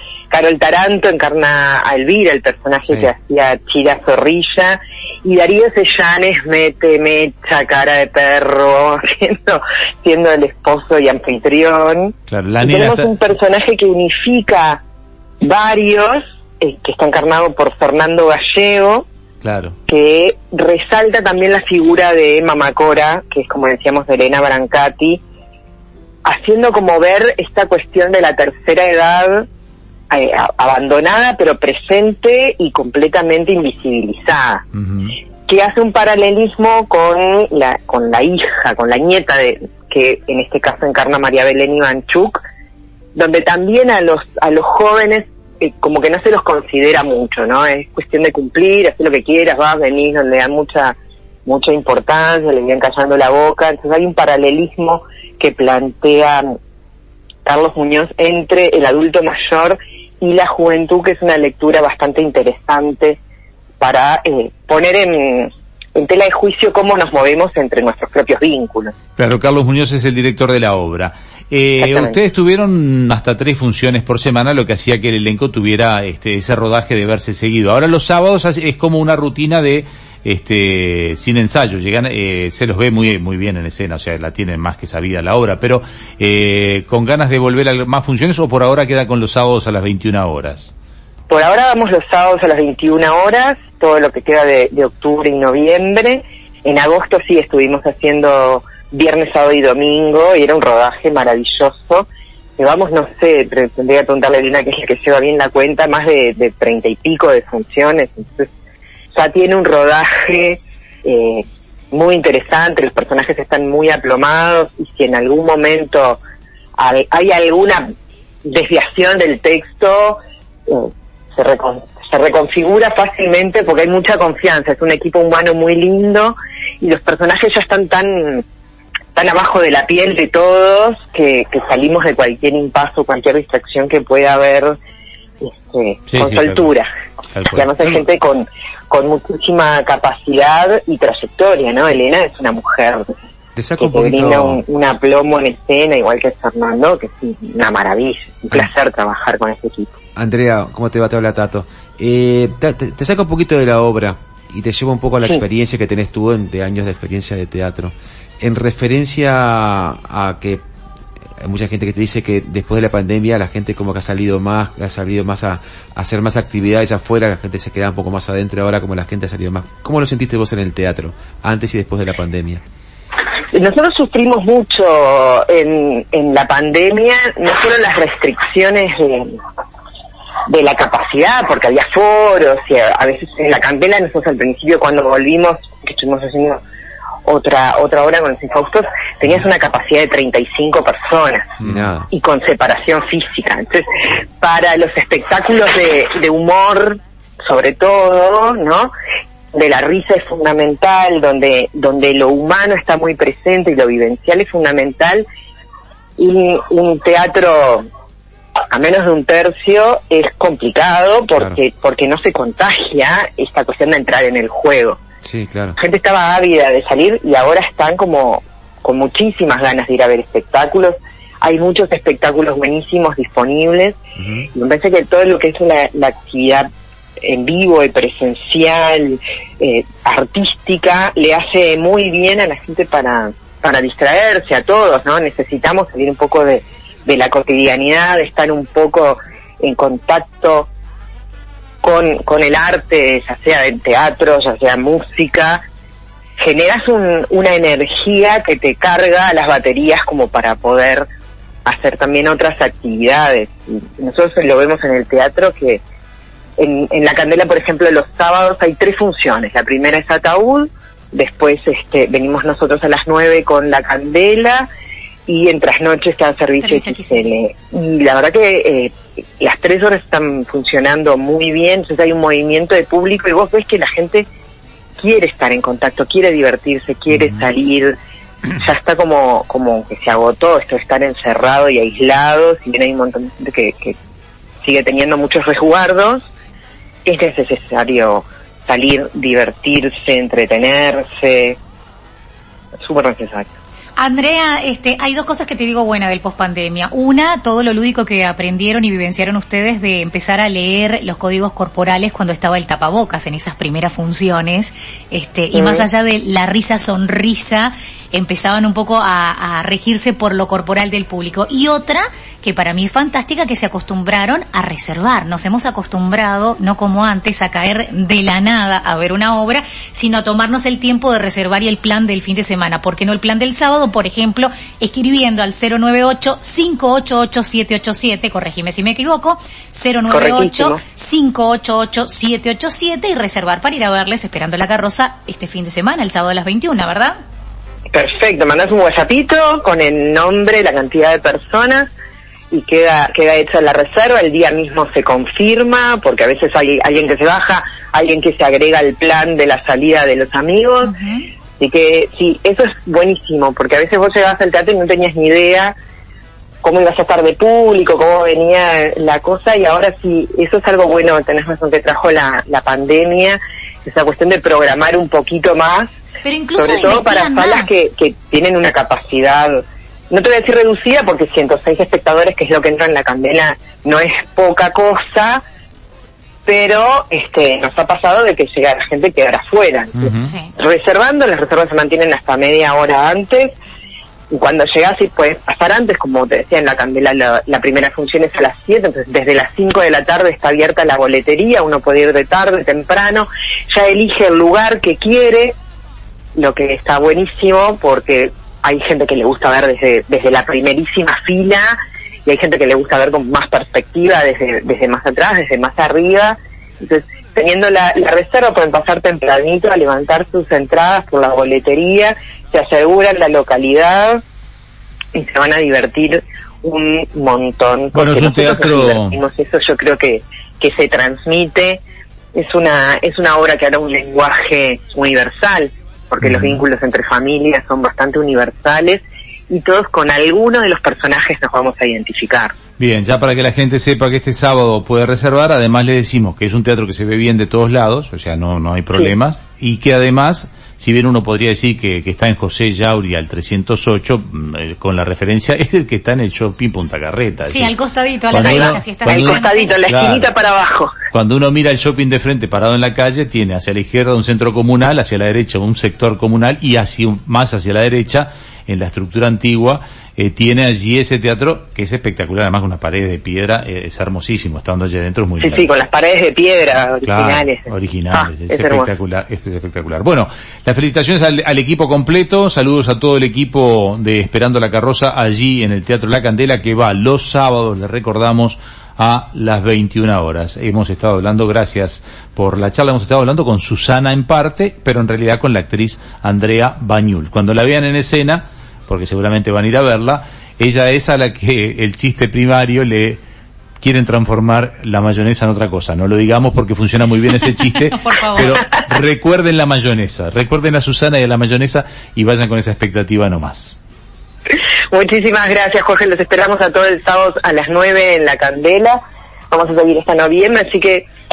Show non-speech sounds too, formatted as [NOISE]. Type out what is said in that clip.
Carol Taranto encarna a Elvira, el personaje que hacía Chira Zorrilla, y Darío Sellanes mete mecha, cara de perro, [LAUGHS] siendo, siendo el esposo y anfitrión. tenemos un personaje que unifica varios, eh, que está encarnado por Fernando Gallego, Claro. que resalta también la figura de Mamacora, que es como decíamos de Elena Brancati, haciendo como ver esta cuestión de la tercera edad eh, abandonada pero presente y completamente invisibilizada. Que hace un paralelismo con la, con la hija, con la nieta de, que en este caso encarna María Belén Ivanchuk, donde también a los, a los jóvenes eh, como que no se los considera mucho, ¿no? Es cuestión de cumplir, hacer lo que quieras, vas, venís, donde dan mucha, mucha importancia, le vienen callando la boca, entonces hay un paralelismo que plantea Carlos Muñoz entre el adulto mayor y la juventud, que es una lectura bastante interesante para eh, poner en, tela de juicio cómo nos movemos entre nuestros propios vínculos. Claro, Carlos Muñoz es el director de la obra. Eh, ustedes tuvieron hasta tres funciones por semana, lo que hacía que el elenco tuviera este, ese rodaje de verse seguido. Ahora los sábados es como una rutina de este sin ensayo. Llegan eh, se los ve muy muy bien en escena o sea la tienen más que sabida la obra pero eh, con ganas de volver a más funciones o por ahora queda con los sábados a las 21 horas por ahora vamos los sábados a las 21 horas todo lo que queda de, octubre y noviembre. En agosto sí estuvimos haciendo viernes sábado y domingo y era un rodaje maravilloso. Llevamos no sé tendría que preguntarle a Lina que es la que lleva bien la cuenta más de treinta y pico de funciones entonces ya tiene un rodaje eh, muy interesante, los personajes están muy aplomados y si en algún momento hay, alguna desviación del texto, eh, se, se reconfigura fácilmente porque hay mucha confianza, es un equipo humano muy lindo y los personajes ya están tan tan abajo de la piel de todos que, salimos de cualquier impaso, cualquier distracción que pueda haber este, con su altura. Además hay gente con, con muchísima capacidad y trayectoria, ¿no? Elena es una mujer te saco que un brinda un, aplomo en escena, igual que Fernando, que es una maravilla, un placer trabajar con este equipo. Andrea, ¿cómo te va? Te habla Tato. Eh, te, te, saco un poquito de la obra y te llevo un poco a la experiencia que tenés tú de años de experiencia de teatro. En referencia a que hay mucha gente que te dice que después de la pandemia la gente como que ha salido más, ha salido más a, hacer más actividades afuera, la gente se queda un poco más adentro ahora como la gente ha salido más. ¿Cómo lo sentiste vos en el teatro, antes y después de la pandemia? Nosotros sufrimos mucho en, la pandemia, no solo las restricciones de, la capacidad, porque había foros y a, veces en la candela nosotros al principio cuando volvimos, que estuvimos haciendo otra otra hora con los infaustos, tenías una capacidad de 35 personas y con separación física. Entonces, para los espectáculos de, de humor, sobre todo, ¿no? De la risa es fundamental, donde, donde lo humano está muy presente y lo vivencial es fundamental. Y un teatro a menos de un tercio es complicado porque, porque no se contagia esta cuestión de entrar en el juego. Sí, claro. La gente estaba ávida de salir y ahora están como con muchísimas ganas de ir a ver espectáculos. Hay muchos espectáculos buenísimos disponibles y me parece que todo lo que es la, actividad en vivo y presencial, eh, artística, le hace muy bien a la gente para, para distraerse, a todos, ¿no? Necesitamos salir un poco de, de la cotidianidad, de estar un poco en contacto con, con el arte, ya sea en teatro, ya sea música, generas un, una energía que te carga las baterías como para poder hacer también otras actividades. Y nosotros lo vemos en el teatro que, en, en la Candela, por ejemplo, los sábados hay tres funciones. La primera es Ataúd, después este, venimos nosotros a las nueve con la Candela y en trasnoche está Servicio, Servicio XL. Y la verdad que eh, las tres horas están funcionando muy bien, entonces hay un movimiento de público y vos ves que la gente quiere estar en contacto, quiere divertirse, quiere salir, ya está como, como que se agotó esto de estar encerrado y aislado, si bien hay un montón de gente que, que sigue teniendo muchos resguardos, es necesario salir, divertirse, entretenerse, súper necesario. Andrea, este, hay dos cosas que te digo buena del pospandemia. Una, todo lo lúdico que aprendieron y vivenciaron ustedes de empezar a leer los códigos corporales cuando estaba el tapabocas en esas primeras funciones, este, y más allá de la risa sonrisa, empezaban un poco a, a regirse por lo corporal del público. Y otra, que para mí es fantástica, que se acostumbraron a reservar. Nos hemos acostumbrado, no como antes, a caer de la nada a ver una obra, sino a tomarnos el tiempo de reservar y el plan del fin de semana. ¿Por qué no el plan del sábado? Por ejemplo, escribiendo al 098-588-787, corregime si me equivoco, 098-588-787 y reservar para ir a verles esperando la carroza este fin de semana, el sábado a las 21, ¿verdad? Perfecto, mandás un WhatsAppito con el nombre, la cantidad de personas y queda queda hecha la reserva, el día mismo se confirma, porque a veces hay alguien que se baja, alguien que se agrega al plan de la salida de los amigos. Así que sí, eso es buenísimo, porque a veces vos llegabas al teatro y no tenías ni idea cómo ibas a estar de público, cómo venía la cosa, y ahora sí, eso es algo bueno, tenés razón que trajo la, la pandemia, esa cuestión de programar un poquito más, Pero incluso sobre todo para investigan salas más. que, que tienen una capacidad, no te voy a decir reducida, porque 106 espectadores, que es lo que entra en la candela, no es poca cosa, pero este nos ha pasado de que llega la gente que quedara fuera. Ujú. Sí. Reservando, las reservas se mantienen hasta media hora antes, y cuando llegas y puedes pasar antes, como te decía en la candela, la, la primera función es a las 7, entonces desde las 5 de la tarde está abierta la boletería, uno puede ir de tarde, temprano, ya elige el lugar que quiere, lo que está buenísimo porque hay gente que le gusta ver desde, desde la primerísima fila y hay gente que le gusta ver con más perspectiva desde, desde más atrás, desde más arriba. Entonces, teniendo la, la reserva pueden pasar tempranito a levantar sus entradas por la boletería, se aseguran la localidad y se van a divertir un montón. Bueno, es un teatro- eso yo creo que, que se transmite. Es una, es una obra que habla un lenguaje universal, porque los vínculos entre familias son bastante universales y todos con alguno de los personajes nos vamos a identificar. Bien, ya para que la gente sepa que este sábado puede reservar, además le decimos que es un teatro que se ve bien de todos lados, o sea, no, no hay problemas, y que además, si bien uno podría decir que, que está en José Yauri al 308, mm, eh, con la referencia, [LAUGHS] es el que está en el shopping Punta Carreta. Sí, decir, al costadito, a la si está Al costadito, en la Claro. esquinita para abajo. Cuando uno mira el shopping de frente parado en la calle, tiene hacia la izquierda un centro comunal, hacia la derecha un sector comunal y hacia, un- más hacia la derecha, en la estructura antigua, eh, tiene allí ese teatro que es espectacular, además con una pared de piedra, eh, es hermosísimo, estando allí adentro es muy Sí, sí, con las paredes de piedra Claro, originales. originales, Ah, es, espectacular, es espectacular. Bueno, las felicitaciones al, al equipo completo, saludos a todo el equipo de Esperando la Carroza allí en el Teatro La Candela que va los sábados, le recordamos, a las 21 horas. Hemos estado hablando, gracias por la charla, hemos estado hablando con Susana en parte, pero en realidad con la actriz Andrea Bañul. Cuando la vean en escena, porque seguramente van a ir a verla, ella es a la que el chiste primario le quieren transformar la mayonesa en otra cosa. No lo digamos porque funciona muy bien ese [LAUGHS] chiste, Por favor. pero recuerden la mayonesa, recuerden a Susana y a la mayonesa y vayan con esa expectativa nomás. Muchísimas gracias, Jorge. Los esperamos a todos el sábado a las 9 en la Candela. Vamos a seguir hasta noviembre, así que